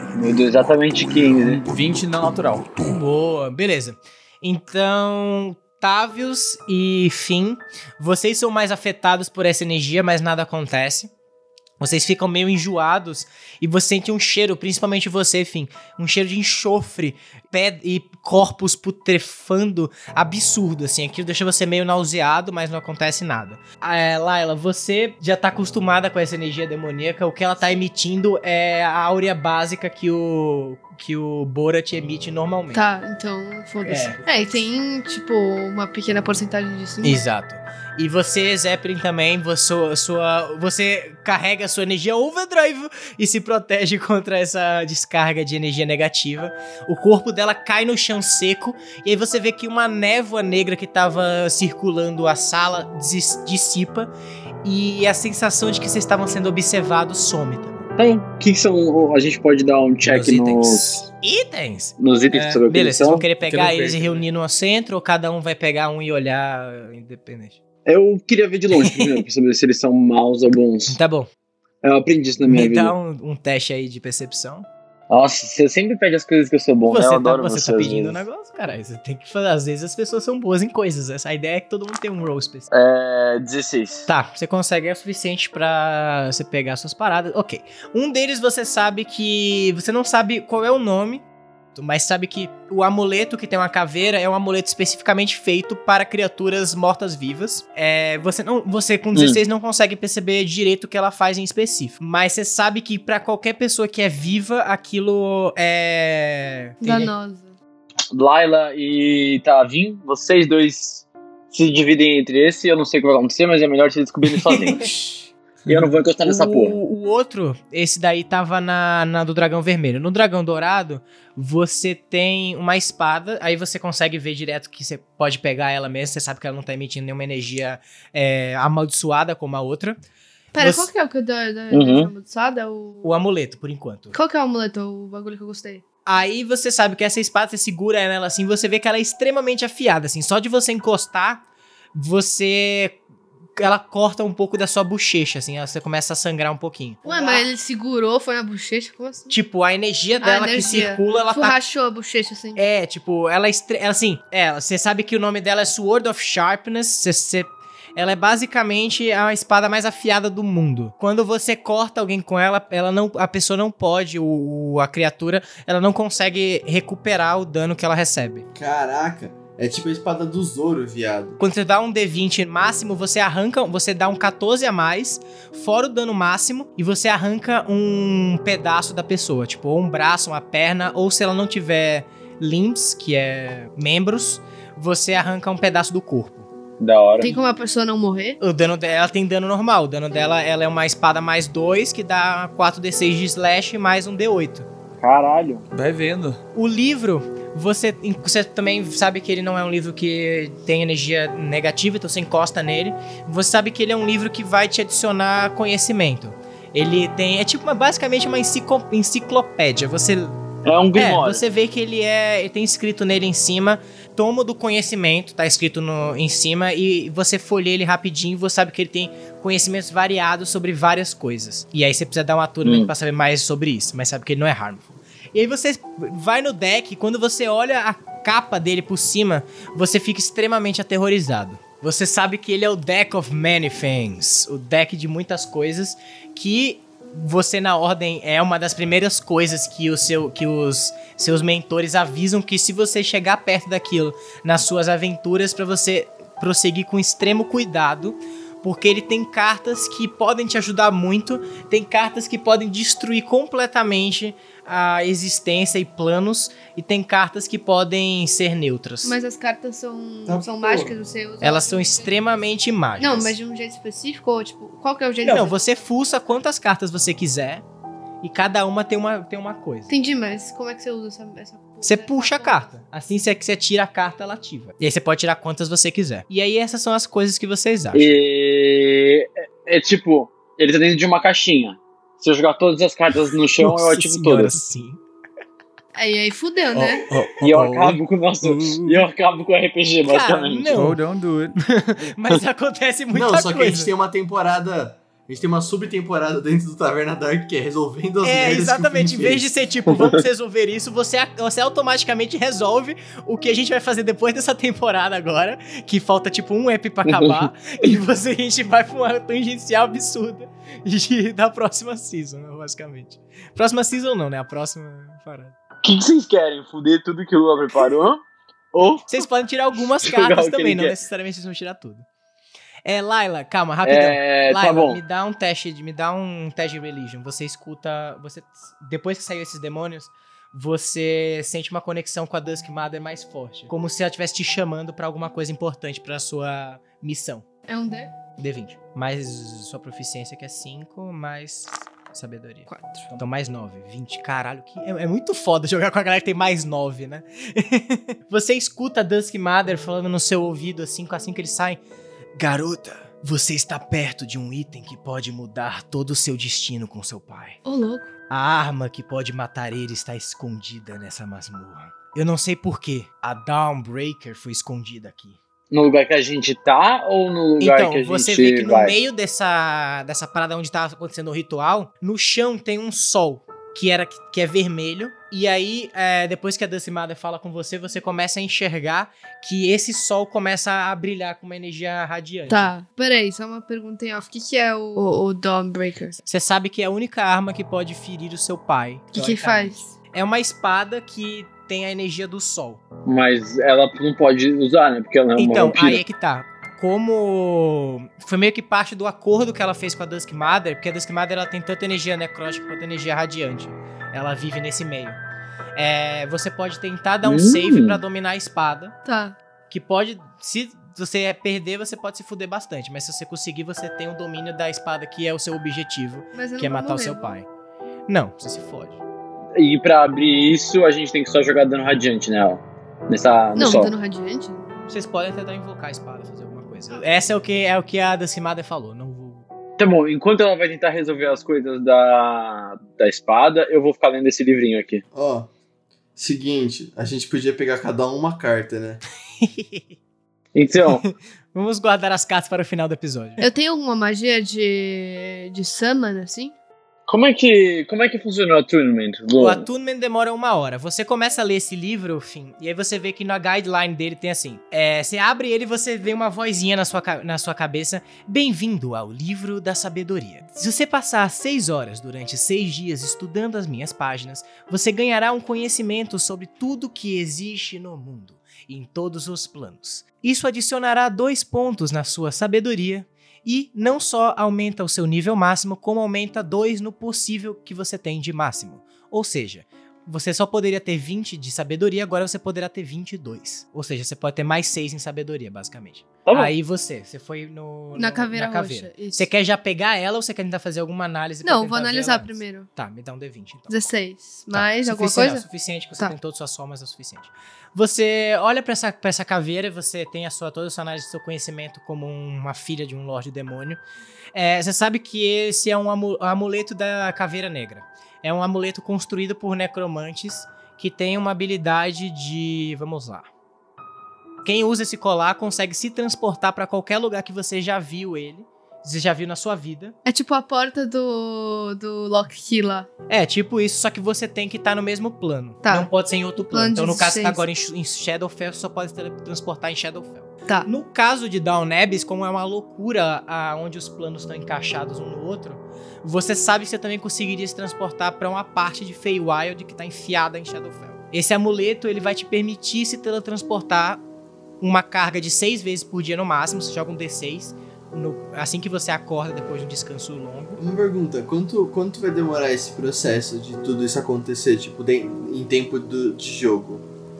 Meu Deus, exatamente 15. 20 não natural. Boa, beleza. Então, Távios e Finn, vocês são mais afetados por essa energia, mas nada acontece. Vocês ficam meio enjoados e você sente um cheiro, principalmente você, Finn, um cheiro de enxofre pé e corpos putrefando absurdo, assim. Aquilo deixa você meio nauseado, mas não acontece nada. É, Laila, você já tá acostumada com essa energia demoníaca. O que ela tá emitindo é a áurea básica que o, que o Borat emite normalmente. Tá, então foda-se. É. e tem, tipo, uma pequena porcentagem disso. em- Exato. E você, Zeppelin, também, você, sua, você carrega a sua energia overdrive e se protege contra essa descarga de energia negativa. O corpo dela cai no chão seco, e aí você vê que uma névoa negra que estava circulando a sala dis- dissipa, e a sensação de que vocês estavam sendo observados some também. Então, o que, que são. A gente pode dar um check Nos itens. nos, Itens! nos É, itens pra saber o que eles beleza, vocês vão são? querer não pegar eles e perca, né? reunir no centro, ou cada um vai pegar um e olhar eh, independente? Eu queria ver de longe primeiro, pra saber se eles são maus ou bons. Tá bom. Eu aprendi isso na minha Me vida. dá um- um teste aí de percepção. Nossa, você sempre pede as coisas que eu sou bom, né? você, Eu tá, adoro você você. tá às pedindo um vezes. negócio, caralho. Você tem que fazer. Às vezes as pessoas são boas em coisas. Essa ideia é que todo mundo tem um role específico. É. 16. Tá, você consegue é o suficiente pra você pegar suas paradas. Ok. Um deles você sabe que. Você não sabe qual é o nome, mas sabe que o amuleto que tem uma caveira é um amuleto especificamente feito para criaturas mortas-vivas. É, você não, você com 16 não consegue perceber direito o que ela faz em específico, mas você sabe que pra qualquer pessoa que é viva, aquilo é. Danosa. Laila e Tavim, vocês dois se dividem entre esse. Eu não sei o que vai acontecer, mas é melhor vocês descobrirem sozinhos. e eu não vou encostar nessa o, porra. o outro, esse daí tava na, na do dragão vermelho. No dragão dourado, você tem uma espada, aí você consegue ver direto que você pode pegar ela mesmo, você sabe que ela não tá emitindo nenhuma energia é, amaldiçoada como a outra. Pera, Você- qual que é o que eu dou da Uhum. uhum. amaldiçoada? O... O amuleto, por enquanto. Qual que é o amuleto, o bagulho que eu gostei? Aí você sabe que essa espada, você segura ela assim, você vê que ela é extremamente afiada, assim. Só de você encostar, você... Ela corta um pouco da sua bochecha, assim. Você começa a sangrar um pouquinho. Ué, mas ele segurou, foi na bochecha? Como assim? Tipo, a energia dela que energia. circula, ela tipo, tá rachou a bochecha assim. É, tipo, ela é estre... ela, assim, é, você sabe que o nome dela é Sword of Sharpness, você- você- ela é basicamente a espada mais afiada do mundo. Quando você corta alguém com ela, ela não, a pessoa não pode, o, o- a criatura, ela não consegue recuperar o dano que ela recebe. Caraca. É tipo a espada do Zoro, viado. Quando você dá um D20 máximo, você arranca, você dá um 14 a mais, fora o dano máximo, e você arranca um pedaço da pessoa, tipo, ou um braço, uma perna, ou se ela não tiver limbs, que é membros, você arranca um pedaço do corpo. Da hora. Tem como a pessoa não morrer? O dano dela tem dano normal. O dano dela ela é uma espada mais 2, que dá 4d6 de slash mais um d8. Caralho. Vai vendo. O livro, você, você também sabe que ele não é um livro que tem energia negativa, então você encosta nele. Você sabe que ele é um livro que vai te adicionar conhecimento. Ele tem. É tipo uma, basicamente uma enciclo- enciclopédia. Você. É um É, grimório. você vê que ele é. Ele tem escrito nele em cima. Tomo do conhecimento, tá escrito no, em cima, e você folheia ele rapidinho, você sabe que ele tem conhecimentos variados sobre várias coisas. E aí você precisa dar uma tournament Hum. pra saber mais sobre isso, mas sabe que ele não é harmful. E aí você vai no deck, e quando você olha a capa dele por cima, você fica extremamente aterrorizado. Você sabe que ele é o Deck of Many Things, o deck de muitas coisas que você na ordem é uma das primeiras coisas que o seu que os seus mentores avisam que se você chegar perto daquilo nas suas aventuras pra você prosseguir com extremo cuidado, porque ele tem cartas que podem te ajudar muito, tem cartas que podem destruir completamente a existência e planos e tem cartas que podem ser neutras. Mas as cartas são, Tá, são pô. mágicas, você usa. Elas de são um jeito- extremamente mágicas. Não, mas de um jeito específico? Ou, tipo, qual que é o jeito? não, você fuça quantas cartas você quiser e cada uma tem uma, tem uma coisa. Entendi, mas como é que você usa essa. essa Você essa puxa a carta. Assim se é que você tira a carta, ela ativa. E aí você pode tirar quantas você quiser. E aí essas são as coisas que vocês acham. E é, é tipo, ele tá dentro de uma caixinha. Se eu jogar todas as cartas no chão, eu Nossa ativo senhora, é um todas. Sim. Aí, aí fudeu, Ó, né? ó, ó, E eu ó, acabo com o nosso. Uh. E eu acabo com o Tá RPG, Uhum. Cara, basicamente. Oh, não. don't do it. Mas acontece muita não, só que a gente coisa. tem uma temporada. A gente tem uma subtemporada dentro do Taverna Dark que é resolvendo as É, merdas que o exatamente. Em Finn vez de fez. ser tipo, vamos resolver isso, você, você automaticamente resolve o que a gente vai fazer depois dessa temporada agora, que falta tipo um app pra acabar, e você, a gente vai pra uma tangencial absurda de- da próxima season, né, basicamente. Próxima season não, né? A próxima parada. O que, que vocês querem? Fuder tudo que o Lula preparou? Ou Vocês podem tirar algumas Jogar cartas o que também, ele não quer. necessariamente vocês vão tirar tudo. É, Laila, calma, rapidão. é, Laila, tá bom. me dá um teste, de- me dá um teste de religion. Você escuta, você depois que saiu esses demônios, você sente uma conexão com a Dusk Mother mais forte, como se ela estivesse te chamando pra alguma coisa importante pra sua missão. É um D? D20. Mais sua proficiência que é 5, mais sabedoria. 4. Então mais 9, 20. Caralho, que é, é muito foda jogar com a galera que tem mais 9, né? você escuta a Dusk Mother falando no seu ouvido assim, assim que eles saem. Garota, você está perto de um item que pode mudar todo o seu destino com seu pai. Ô, louco. A arma que pode matar ele está escondida nessa masmorra. Eu não sei porquê. A Dawnbreaker foi escondida aqui. No lugar que a gente tá ou no lugar Então, que a gente você vê que no vai? meio dessa, dessa parada onde tá acontecendo o ritual, no chão tem um sol que era que é vermelho. E aí, é, depois que a Dusty Mother fala com você, você começa a enxergar que esse sol começa a brilhar com uma energia radiante. Tá, peraí, só uma pergunta em off. O que, que é o, o, o Dawnbreaker? O Você sabe que é a única arma que pode ferir o seu pai. que, que faz? É uma espada que tem a energia do sol. Mas ela não pode usar, né? Porque ela é uma Então, vampira. aí é que tá. Como foi meio que parte do acordo que ela fez com a Dusk Mother, porque a Dusk Mother ela tem tanta energia necrótica quanto energia radiante. Ela vive nesse meio. É, você pode tentar dar um Hum. save pra dominar a espada, Tá. que pode se você perder, você pode se fuder bastante, mas se você conseguir, você tem o domínio da espada que é o seu objetivo, Mas eu que é não vou matar o morrer, seu vou- pai. Não, você se fode. E pra abrir isso, a gente tem que só jogar dano radiante nela. Nessa. no Não, sol. dando radiante? Vocês podem tentar invocar a espada, fazer alguma coisa. Essa é o que é o que a Dusk Mother falou, não vou Tá bom, enquanto ela vai tentar resolver as coisas da, da espada, eu vou ficar lendo esse livrinho aqui. Ó, seguinte, a gente podia pegar cada um uma carta, né? Então, Vamos guardar as cartas para o final do episódio. Eu tenho alguma magia de. de summon, assim? como é que. como é que funcionou o tournament, O Lu? attunement demora uma hora. Você começa a ler esse livro, fim, e aí você vê que na guideline dele tem assim: é, você abre ele, você vê uma vozinha na sua, ca- na sua cabeça. Bem-vindo ao livro da sabedoria. Se você passar seis horas durante seis dias estudando as minhas páginas, você ganhará um conhecimento sobre tudo que existe no mundo. em todos os planos. Isso adicionará dois pontos na sua sabedoria e não só aumenta o seu nível máximo, como aumenta dois no possível que você tem de máximo. Ou seja, você só poderia ter 20 de sabedoria, agora você poderá ter 22. Ou seja, você pode ter mais 6 em sabedoria, basicamente. Tá bom. Aí você, você foi no, Na no- caveira, na caveira. roxa. isso. Você quer já pegar ela ou você quer tentar fazer alguma análise? pra Não, vou tentar ver analisar ela antes? primeiro. Tá, me dá um D20 então. 16. Tá, Mais alguma suficiente- coisa? É o suficiente, que você Tá. tem todas as suas somas, é o suficiente. Você olha pra essa, pra essa caveira, você tem a sua, toda a sua análise do seu conhecimento como uma filha de um Lorde Demônio. É, você sabe que esse é um amu- amuleto da Caveira Negra. É um amuleto construído por necromantes que tem uma habilidade de. Vamos lá. Quem usa esse colar consegue se transportar pra qualquer lugar que você já viu ele, você já viu na sua vida. É tipo a porta do, do Loki lá. É, tipo isso, só que você tem que estar no mesmo plano. Tá. Não pode ser em outro plano. Plano então, no caso, você tá 16. agora em, Sh- em Shadowfell, você só pode se teletransportar em Shadowfell. Tá. No caso de Down Abyss, como é uma loucura a, onde os planos estão encaixados um no outro, você sabe que você também conseguiria se transportar pra uma parte de Feywild que tá enfiada em Shadowfell. Esse amuleto, ele vai te permitir se teletransportar uma carga de seis vezes por dia no máximo. Você joga um D6 no- assim que você acorda depois de um descanso longo. Uma pergunta, quanto, quanto vai demorar esse processo de tudo isso acontecer, tipo, de- em tempo do- de jogo?